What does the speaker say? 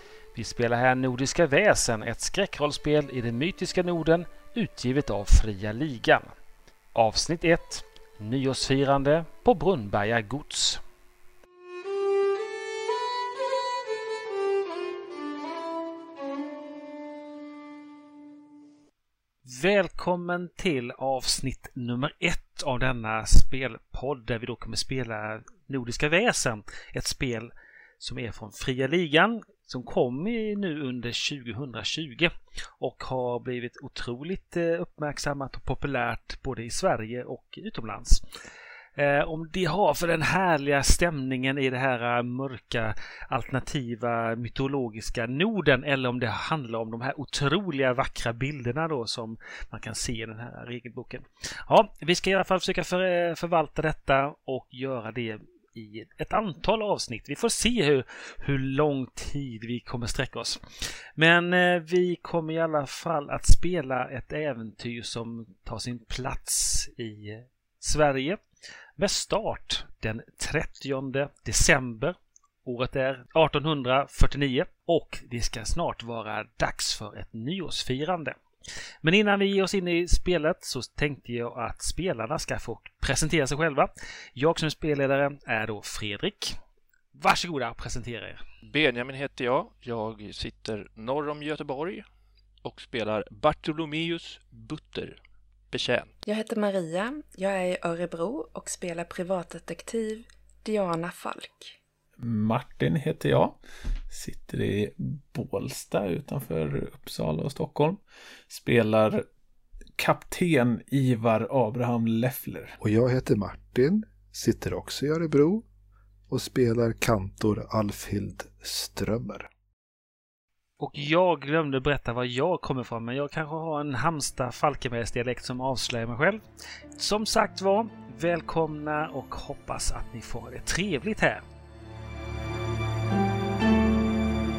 Vi spelar här Nordiska väsen, ett skräckrollspel i den mytiska Norden utgivet av Fria Ligan. Avsnitt 1 Nyårsfirande på Brunnberga gods. Välkommen till avsnitt nummer ett av denna spelpodd där vi då kommer spela Nordiska väsen. Ett spel som är från Fria Ligan som kom nu under 2020 och har blivit otroligt eh, uppmärksammat och populärt både i Sverige och utomlands. Eh, om det har för den härliga stämningen i det här eh, mörka alternativa mytologiska Norden eller om det handlar om de här otroliga vackra bilderna då som man kan se i den här regelboken. Ja, vi ska i alla fall försöka för, eh, förvalta detta och göra det i ett antal avsnitt. Vi får se hur, hur lång tid vi kommer sträcka oss. Men eh, vi kommer i alla fall att spela ett äventyr som tar sin plats i Sverige med start den 30 december. Året är 1849 och det ska snart vara dags för ett nyårsfirande. Men innan vi ger oss in i spelet så tänkte jag att spelarna ska få presentera sig själva. Jag som spelledare är då Fredrik. Varsågoda, presentera er. Benjamin heter jag. Jag sitter norr om Göteborg och spelar Bartolomeus Butter, betjänt. Jag heter Maria. Jag är i Örebro och spelar privatdetektiv Diana Falk. Martin heter jag. Sitter i Bålsta utanför Uppsala och Stockholm. Spelar kapten Ivar Abraham Leffler. Och jag heter Martin, sitter också i Örebro och spelar kantor Alfhild Strömmer. Och jag glömde berätta var jag kommer ifrån, men jag kanske har en Halmstad Falkenbergsdialekt som avslöjar mig själv. Som sagt var, välkomna och hoppas att ni får det trevligt här.